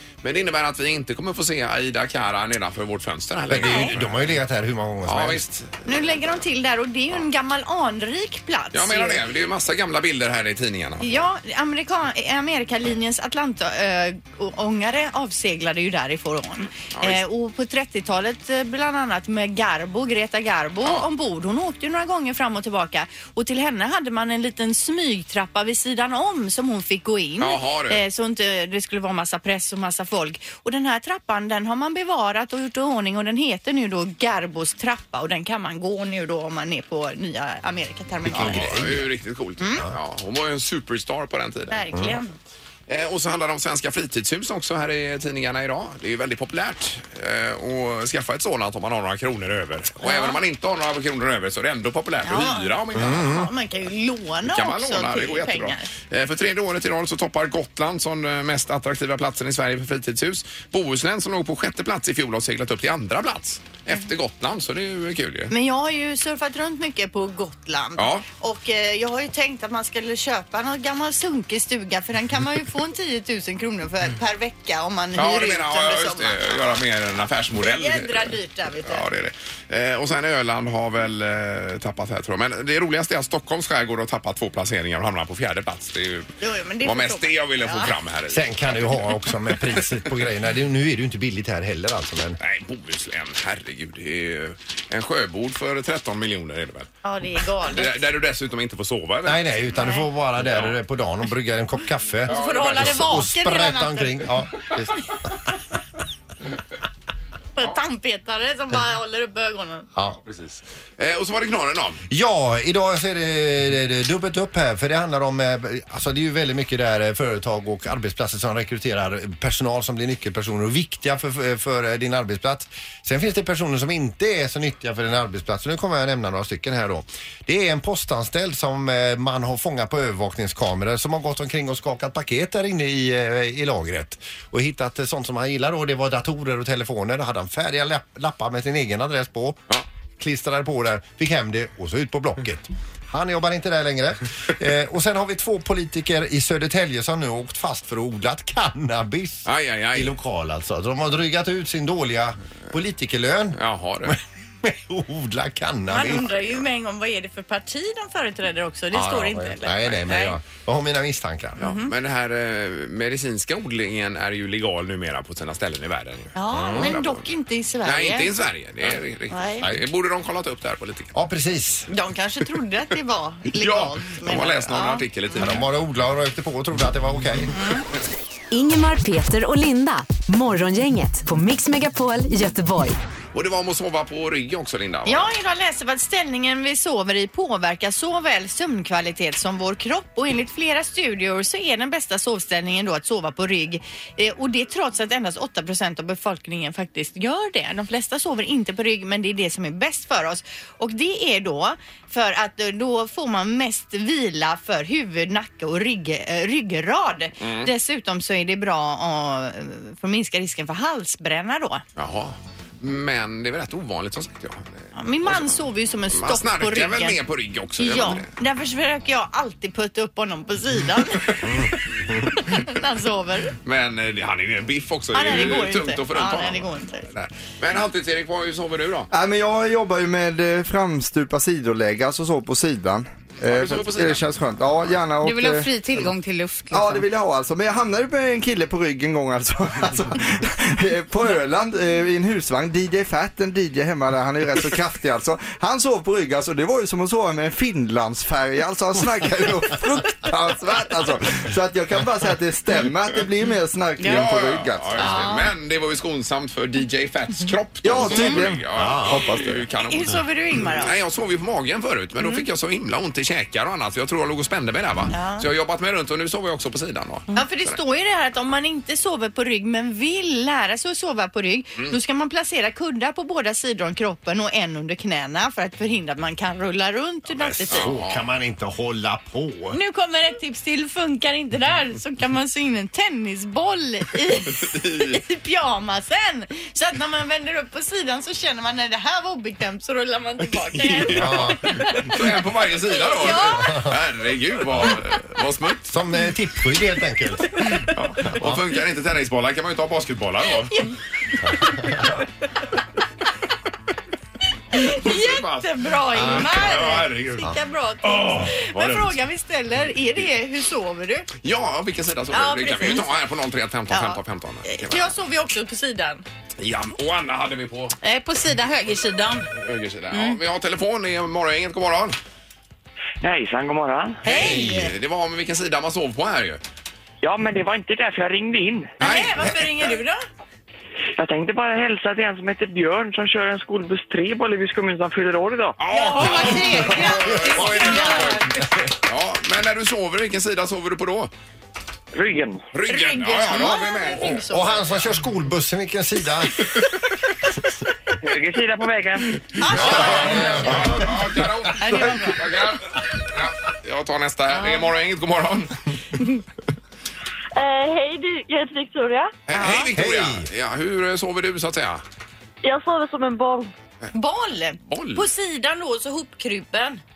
Men det innebär att vi inte kommer få se Aida Kara nedanför vårt fönster här Men det är längre. ju, de har ju legat här hur många gånger som Ja, helst. visst. Nu lägger de till där och det är ju en gammal anrik plats. Jag menar ju. det. Det är ju massa gamla bilder här i tidningarna. Ja, Amerika, Amerikalinjens Atlantångare avseglade ju därifrån. Ja, visst. eh, och på 30-talet eh, bland annat med Garbo, Greta Garbo ombord. Hon åkte ju några gånger fram och tillbaka och till henne hade man en liten smygtrappa vid sidan om som hon fick gå in. Jaha, du. Eh, så inte det skulle vara massa press och massa folk. Och den här trappan den har man bevarat och gjort i ordning och den heter nu då Garbos trappa och den kan man gå nu då om man är på nya Amerikaterminalen. Mm. Ja, det är ju riktigt coolt. Ja, hon var ju en superstar på den tiden. Verkligen. Eh, och så handlar det om svenska fritidshus också här i tidningarna idag. Det är ju väldigt populärt eh, att skaffa ett sådant om man har några kronor över. Och även om man inte har några kronor över så är det ändå populärt Ja. att hyra om inte annat. Ja, man kan ju låna kan man också låna. Det till går jättebra. pengar. Eh, För tredje året i rad så toppar Gotland som eh, mest attraktiva platsen i Sverige för fritidshus. Bohuslän som låg på sjätte plats i fjol har seglat upp till andra plats efter Gotland så det är ju kul ju. Men jag har ju surfat runt mycket på Gotland. Ja. Och eh, jag har ju tänkt att man skulle köpa någon gammal sunkig stuga för den kan man ju få en 10 000 kronor för per vecka om man Mm. Ja, hyr det ut menar jag. Ja, under just sommaren. det. Göra mer en affärsmodell. Jädra dyrt där, vet du. Ja, det är det. Eh, Och sen Öland har väl eh, tappat här tror jag. Men det roligaste är att Stockholms skärgård har tappat två placeringar och hamnar på fjärde plats. Det är ju, Jo, jo, men det var förstår mest man. det jag ville få Ja. fram här. Sen kan du ha också med priset på grejerna. Det- Nu är det ju inte billigt här heller alltså. Men... Nej, Bohuslän, herregud. Det är ju en sjöbord för 13 miljoner är det väl? Ja, det är galet. Eh, Där, där du dessutom inte får sova eller? Nej, nej, utan du får vara där på dagen och brygga en kopp kaffe. Så får du hålla dig och vaken hela sprätta natten. omkring. Ja, visst. En Tandpetare som bara håller upp ögonen. ja. Precis. Eh, och så var det knorren då. ja, idag så är det, det, det dubbelt upp här för det handlar om, eh, alltså det är ju väldigt mycket där eh, företag och arbetsplatser som rekryterar personal som blir nyckelpersoner och viktiga för, för, för eh, din arbetsplats. Sen finns det personer som inte är så nyttiga för din arbetsplats. Så Nu kommer jag nämna några stycken här då. Det är en postanställd som eh, man har fångat på övervakningskameror som har gått omkring och skakat paket där inne i, eh, i lagret och hittat eh, sånt som han gillar då. Det var datorer och telefoner. Då hade han färdiga lapp, lappar med sin egen adress på klistrade på där, fick hem det och så ut på Blocket. Han jobbar inte där längre. Eh, och sen har vi två politiker i Södertälje som nu har åkt fast för att ha odlat cannabis Aj, aj, aj. i lokal alltså. De har drygat ut sin dåliga politikerlön Jaha du. med att odla cannabis. Man undrar ju med en gång vad är det för parti de företräder också. Det Ja, står ja, inte. men- eller? Nej, nej, men jag, jag har mina misstankar. Ja, Men den här eh, medicinska odlingen är ju legal numera på sina ställen i världen. ju. Mm. Ja, men dock inte i Sverige. Nej, inte i Sverige. Det är riktigt. Nej. Nej, Det borde de kollat upp där på lite grann. Ja, precis. De kanske trodde att det var Ja, legalt. de har men- läst någon ja. Mm. artikel i Men de tidningen. bara odlade och rökte på och trodde att det var okej. Ingemar, Peter och Linda. Morgongänget på Mix Megapol Göteborg. Och det var om att sova på rygg också, Linda. va? Ja, idag läser vi att ställningen vi sover i påverkar såväl sömnkvalitet som vår kropp och enligt flera studier så är den bästa sovställningen då att sova på rygg. Eh, och det trots att endast 8 av befolkningen faktiskt gör det. De flesta sover inte på rygg men det är det som är bäst för oss. Och det är då för att eh, då får man mest vila för huvud, nacke och rygg, eh, ryggrad. Mm. Dessutom så är det bra eh, för att minska risken för halsbränna då. Jaha. Men det är väl rätt ovanligt som sagt. Ja. Ja, Min man sover ju som en Alltså, Man stock på snarkar ryggen. väl ner på rygg också? gör Ja, man inte därför försöker jag alltid putta upp honom på sidan. När han sover. det? Men eh, det- han är ju en biff också. Ja, är nej, ju det går tungt inte. att få runt Ja, honom. nej, det går inte. Nej. Men Halvtids-Erik, vad- hur sover du då? Nej, men jag jobbar ju med eh, framstupa sidoläge, alltså så på sidan. du Eh, sover på så att Det sidan? känns skönt. Ja, gärna. Och, Du vill ha eh, fri tillgång till luft liksom. Ja, det vill jag ha alltså. Men jag hamnade med en kille på ryggen en gång alltså. alltså eh, på Öland eh, i en husvagn. DJ Fat, en DJ hemma där, han är ju rätt så kraftig alltså. Han sov på rygg alltså. Det var ju som att sova med en finlandsfärja alltså. Han snackade ju fruktansvärt alltså. Så att jag kan bara säga att det stämmer att det blir mer snarkning på rygg ja, alltså. just det. Men det var ju skonsamt för DJ Fats kropp. då, Ja, som var på tydligen. rygg. Ja, hoppas det. är ju kanon. Hur sover du Ingmar då? Nej, jag sov ju på magen förut, men då fick jag så himla ont i käkar och annat. Jag tror jag låg och spände mig där va. Så jag har jobbat mig runt och nu sover jag också på sidan då. Ja, för det står ju det här att om man inte sover på rygg men vill lära sig att sova på rygg Mm. då ska man placera kuddar på båda sidor om kroppen och en under knäna för att förhindra att man kan rulla runt nattetid. Så kan man inte hålla på. Nu kommer ett tips till. Funkar inte där så kan man sy in en tennisboll i, i pyjamasen. Så att när man vänder upp på sidan så känner man när det här var obekvämt så rullar man tillbaka igen. Ja, Så en på varje sida då. Ja. Herregud vad, vad smutt. som eh, tippskydd helt enkelt. Och funkar inte tennisbollar kan man ju ta basketbollar då. Jättebra Ja, Ingmar! herregud. Vilka bra Åh, tips. vad Men dumt. frågan vi ställer är det hur sover du? Ja, vilken sida sover Ja, du? Det kan vi ju precis. ta här på 031 15 15 15. Eh, För jag sover ju också på sidan. Ja, och Anna hade vi på Eh, På sida högersidan. högersidan. Mm. Ja, vi har telefon i morgongänget. God morgon. Hejsan, god morgon. Hej! Det var om vilken sida man sov på här ju. Ja, men det var inte därför jag ringde in. Nej, varför ringer du då? Jag tänkte bara hälsa till en som heter Björn som kör en skolbuss 3 på Levis kommun som fyller år idag. Ja, Vad trevligt! vad är det där? Ja, men när du sover, vilken sida sover du på då? Ryggen. Ryggen. Ryggen. Ja, ja, då har vi Ja, med. jag tänkte så. Och han som kör skolbussen, vilken sida? Höger sida på vägen. Ja, ja, kanon. Tackar. Ja, Jag tar nästa. här. Det är morgongänget. God morgon. hej, du. jag heter Victoria. Eh, Hej Victoria. Hej. Ja, hur eh, sover du så att säga? Jag sover som en boll. Boll. Boll. På sidan då, så hopkrupen.